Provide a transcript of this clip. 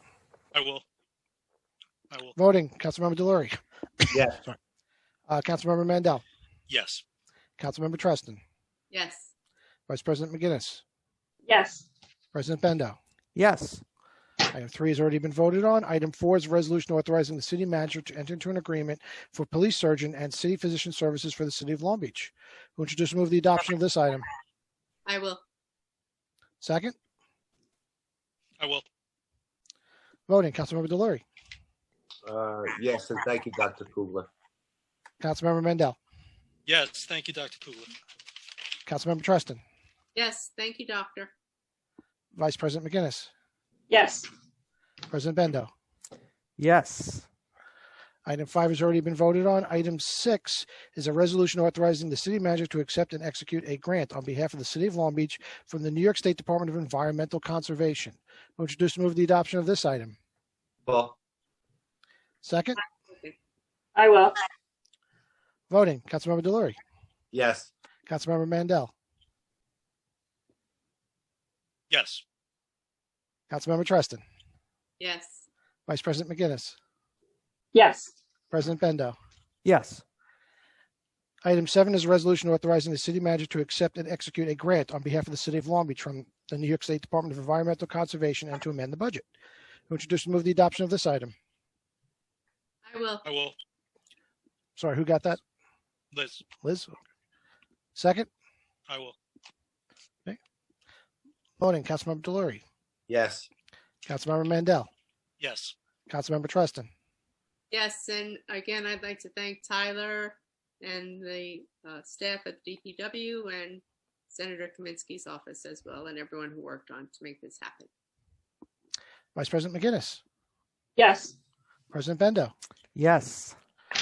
I will. I will, voting, Councilmember Delory. Yes. Sorry. Uh, Councilmember Mandel, yes, Councilmember Treston, yes, Vice President McGinnis, yes, President Bendo. Yes. Item three has already been voted on. Item four is a resolution authorizing the city manager to enter into an agreement for police surgeon and city physician services for the city of Long Beach. Who will introduce and move the adoption of this item? I will, Second, I will, voting, Councilmember Delory, Uh, yes, and thank you, Dr. Kugler. Councilmember Mandel, yes, thank you, Dr. Kugler, Councilmember Treston, yes, thank you, doctor, Vice President McGinnis, yes, President Bendo. Yes. Item five has already been voted on. Item six is a resolution authorizing the city manager to accept and execute a grant on behalf of the city of Long Beach from the New York State Department of Environmental Conservation. Who would introduce and move the adoption of this item? Well, Second, I will, voting, Councilmember Delory, yes. Councilmember Mandel, yes, Councilmember Treston, yes, Vice President McGinnis, yes, President Bendo. Yes. Item seven is a resolution authorizing the city manager to accept and execute a grant on behalf of the city of Long Beach from the New York State Department of Environmental Conservation and to amend the budget. Who would introduce and move the adoption of this item? I will, I will, Sorry, who got that? Liz, Liz? Second, I will, voting, Councilmember Delory, Yes. Councilmember Mandel, yes, Councilmember Treston, yes, and again, I'd like to thank Tyler and the uh, staff at DPW and Senator Kaminsky's office as well, and everyone who worked on to make this happen. Vice President McGinnis, yes, President Bendo. Yes.